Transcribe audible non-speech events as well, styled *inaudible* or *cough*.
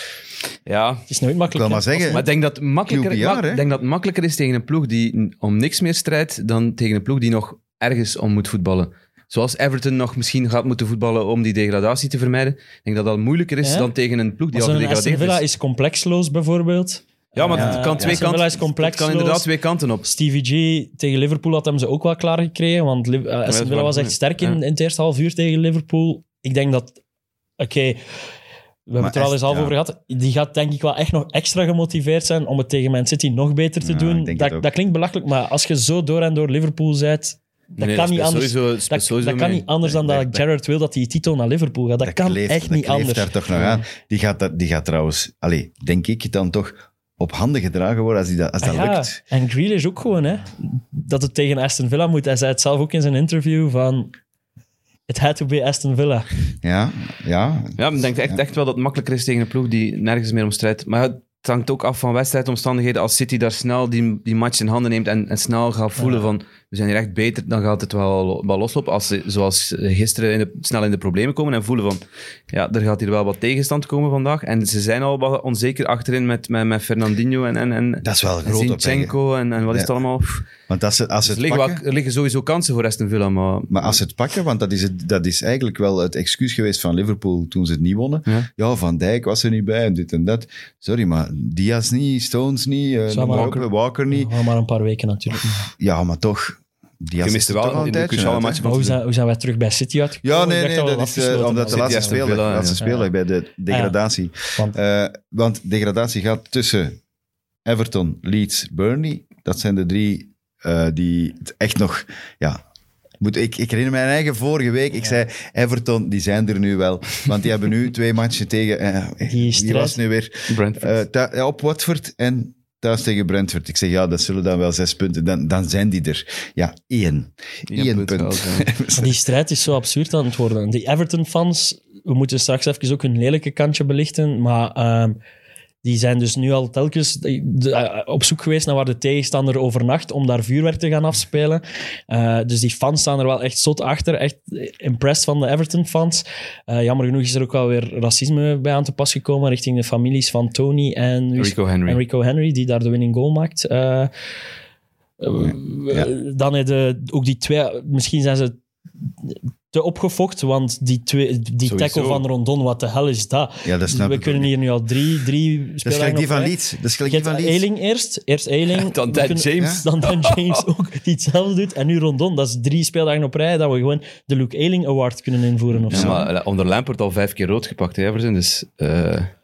Ja, Het Ik is nooit wil makkelijk. maar hè. zeggen, Maar ik denk dat, het makkelijker, QPR, ma- hè? ik denk dat het makkelijker is tegen een ploeg die n- om niks meer strijdt dan tegen een ploeg die nog ergens om moet voetballen. Zoals Everton nog misschien gaat moeten voetballen om die degradatie te vermijden. Ik denk dat dat moeilijker is Ja. dan tegen een ploeg die Maar al Zo'n Aston gedegradeerd Villa is. is complexloos bijvoorbeeld. Ja, maar het Ja, kan twee Aston Villa kanten. is complex, het kan inderdaad Loos. twee kanten op. Stevie G tegen Liverpool had hem ze ook wel klaargekregen. Want Liv- eh, dat Aston is Villa waar, was echt ja. sterk in, Ja. in het eerste half uur tegen Liverpool. Ik denk dat... Oké, we hebben het er al echt, eens half ja. over gehad. Die gaat denk ik wel echt nog extra gemotiveerd zijn om het tegen Man City nog beter te Ja, ik doen. denk het ook. Dat, dat klinkt belachelijk, maar als je zo door en door Liverpool bent... Dat Nee, kan dat niet speelt anders. sowieso- speelt Dat, sowieso dat kan mee. niet anders dan Nee, dat dat- Gerrard wil dat die titel naar Liverpool gaat. Dat, kan kleeft- echt niet dat kleeft anders. daar toch nog aan. Die gaat, daar- die gaat trouwens, allee, denk ik, dan toch op handen gedragen worden als, die dat, als dat Ah Ah, Ja, lukt. En Grealish ook gewoon, hè. Dat het tegen Aston Villa moet. Hij zei het zelf ook in zijn interview van... It had to be Aston Villa. Ja, ja. Ja, ik denk echt, echt wel dat het makkelijker is tegen een ploeg die nergens meer om strijdt. Maar het hangt ook af van wedstrijdomstandigheden. Als City daar snel die, die match in handen neemt en, en snel gaat voelen van we zijn hier echt beter, dan gaat het wel, wel loslopen. Als ze, zoals gisteren, in de, snel in de problemen komen en voelen van ja, er gaat hier wel wat tegenstand komen vandaag. En ze zijn al wat onzeker achterin met, met, met Fernandinho en, en, en, Dat is wel een en groot opleggen. Zinchenko en, en wat is het Ja. allemaal. Pff, Want als ze, als ze Er het liggen, wel- pakken, er liggen sowieso kansen voor Aston Villa, maar... maar als ze het pakken, want dat is, het, dat is eigenlijk wel het excuus geweest van Liverpool toen ze het niet wonnen. Ja. Ja, Van Dijk was er niet bij en dit en dat. Sorry, maar Diaz niet, Stones niet, eh, noem maar op, Walker. Walker. niet. Ja, maar een paar weken natuurlijk. Ja, maar toch. Diaz Je is miste er toch al wel een in de tijdje cruciale uit, hè? match Maar hoe zijn, hoe zijn wij terug bij City uitgekomen? Ja, Ik nee, dacht nee, we dat al is eh, afgesloten omdat de hadden. laatste City Aston speeldag, Villa, laatste ja. speeldag bij de degradatie. Want- Eh, want degradatie gaat tussen Everton, Leeds, Burnley. Dat zijn de drie eh, die het echt nog... Ja, moet, ik, ik herinner mijn eigen vorige week. Ik zei, Everton, die zijn er nu wel. Want die hebben *laughs* nu twee matchen tegen... eh, strijd. was nu weer? Brentford. Eh, thu- ja, op Watford en thuis tegen Brentford. Ik zeg, ja, dat zullen dan wel zes punten. Dan, dan zijn die er. Ja, één. Eén Eén punt punt. wel, Maar Die strijd is zo absurd aan het worden. Die Everton-fans, we moeten straks even ook hun lelijke kantje belichten, maar ehm, die zijn dus nu al telkens de- de- eh, op zoek geweest naar waar de tegenstander overnacht om daar vuurwerk te gaan afspelen. Eh, dus die fans staan er wel echt zot achter. Echt impressed van de Everton-fans. Eh, jammer genoeg is er ook wel weer racisme bij aan te pas gekomen richting de families van Tony en... wie is- Rico Henry. en Rico Henry, die daar de winning goal maakt. Eh, eh, Oh, Dan heb je ook die twee... Misschien zijn ze te opgefokt, want die, twee, die Sowieso. tackle van Rondon, wat de hel is dat? Ja, dat snap We ik kunnen ook hier nu al drie, drie spelers Dat is gelijk die van Leeds. Dat is gelijk Je die hebt van Leeds. Eiling eerst. Eerst *laughs* Eiling. Dan We Dan kunnen- James. Dan Dan James ook, die hetzelfde doet. En nu Rondon. Dat is drie speeldagen op rij dat we gewoon de Luke Eiling Award kunnen invoeren of Ja, zo. maar eh, onder Lampert al vijf keer rood gepakt, hè, Everton. Dus eh,